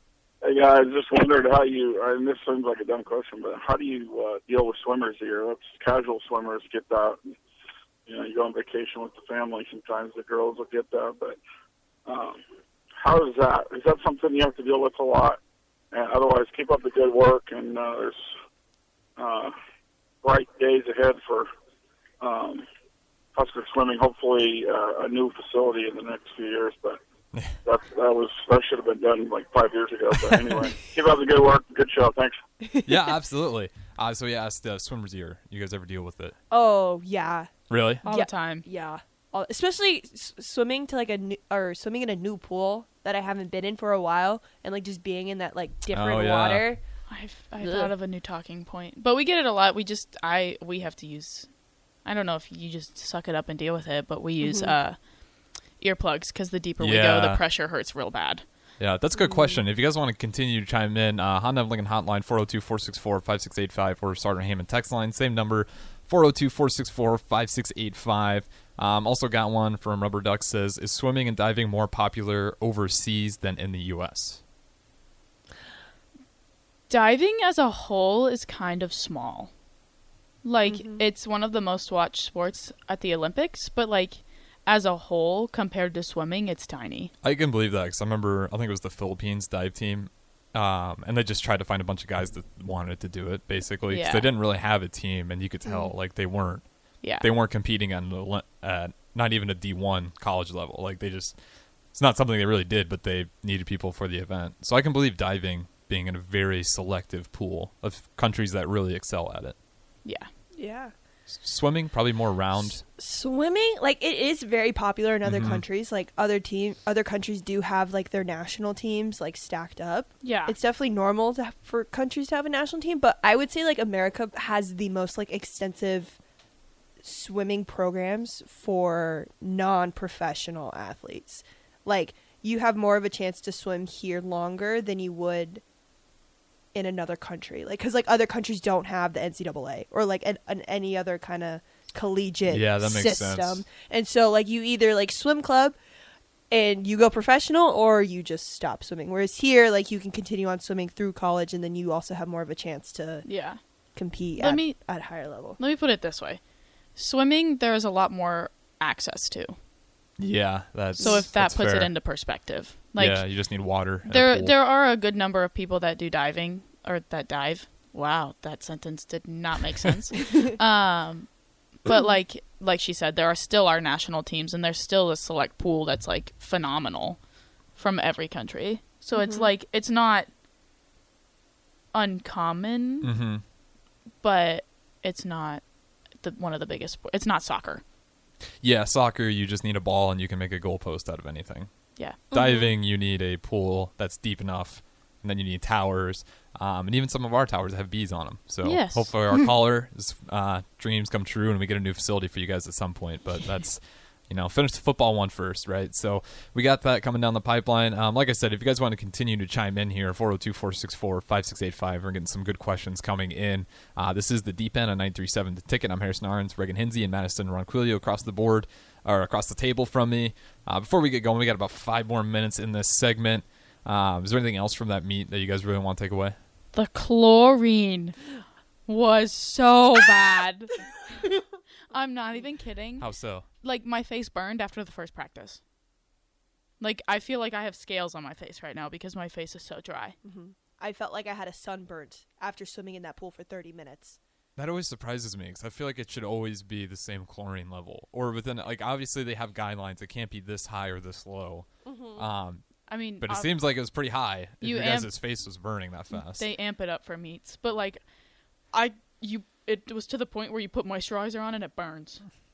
Hey, yeah, I just wondered how you. I mean, this seems like a dumb question, but how do you uh, deal with swimmers here? Let's casual swimmers get that. You know, you go on vacation with the family. Sometimes the girls will get that, but um, how is that? Is that something you have to deal with a lot? And otherwise, keep up the good work. And uh, there's uh, bright days ahead for um, Husker swimming. Hopefully, uh, a new facility in the next few years, but. That, that was that should have been done like five years ago. But anyway, keep up the good work. Good show. Thanks. yeah, absolutely. Uh, so yeah, asked uh, swimmer's ear. You guys ever deal with it? Oh yeah, Really? all Yeah. the time. yeah. All- Especially s- swimming to like a new, or swimming in a new pool that I haven't been in for a while, and like just being in that like different Oh, yeah. water. I've I Ugh. thought of a new talking point, but we get it a lot. We just I we have to use. I don't know if you just suck it up and deal with it, but we use uh, earplugs because the deeper we go, Yeah. the pressure hurts real bad. Yeah, that's a good question. If you guys want to continue to chime in, uh, Honda of Lincoln Hotline 402 464 5685 or Sergeant Hammond text line, same number 402 464 5685. Um, Also, got one from Rubber Duck says, Is swimming and diving more popular overseas than in the U.S.? Diving as a whole is kind of small. Like it's one of the most watched sports at the Olympics, but like as a whole compared to swimming, it's tiny. I can believe that because I remember, I think it was the Philippines dive team. Um, and they just tried to find a bunch of guys that wanted to do it, basically, 'cause Yeah. they didn't really have a team, and you could tell like they weren't Yeah. they weren't competing on the le- uh, not even a D1 college level. Like they just it's not something they really did, but they needed people for the event. So I can believe diving being in a very selective pool of countries that really excel at it. yeah. Yeah. S- Swimming probably more round. swimming like it is very popular in other countries like other team other countries do have like their national teams like stacked up Yeah. it's definitely normal to have, for countries to have a national team but i would say like america has the most like extensive swimming programs for non-professional athletes like you have more of a chance to swim here longer than you would in another country like because like other countries don't have the ncaa or like an, an, any other kind of collegiate Yeah, that makes system sense. and so like you either like swim club and you go professional or you just stop swimming whereas here like you can continue on swimming through college and then you also have more of a chance to Yeah. compete Let at, me- at a higher level Let me put it this way. Swimming there is a lot more access to. Yeah, that's So if that that's puts fair. it into perspective. Like yeah, you just need water. and a there pool. there are a good number of people that do diving or that dive. Wow, that sentence did not make sense. um, but like like she said, there are still our national teams, and there's still a select pool that's like phenomenal from every country. So it's like it's not uncommon, Mm-hmm. but it's not the one of the biggest. spo- It's not soccer. yeah, soccer you just need a ball and you can make a goal post out of anything. Yeah, diving you need a pool that's deep enough and then you need towers um, and even some of our towers have bees on them so Yes. hopefully our caller's uh, dreams come true and we get a new facility for you guys at some point but that's you know finish the football one first right so we got that coming down the pipeline um, like i said if you guys want to continue to chime in here 402-464-5685 we're getting some good questions coming in uh, this is the deep end on 937 the ticket i'm harrison arns regan hinsey and madison ronquillo across the board or across the table from me. Uh, before we get going, we got about five more minutes in this segment. Um, is there anything else from that meet that you guys really want to take away? The chlorine was so bad. I'm not even kidding. How so? Like my face burned after the first practice. Like I feel like I have scales on my face right now because my face is so dry. i felt like i had a sunburnt after swimming in that pool for 30 minutes That always surprises me because I feel like it should always be the same chlorine level or within like obviously they have guidelines. It can't be this high or this low. Um, I mean, but it ob- seems like it was pretty high. If You your guys' am- face was burning that fast. they amp it up for meats, but like I you it was to the point where you put moisturizer on and it burns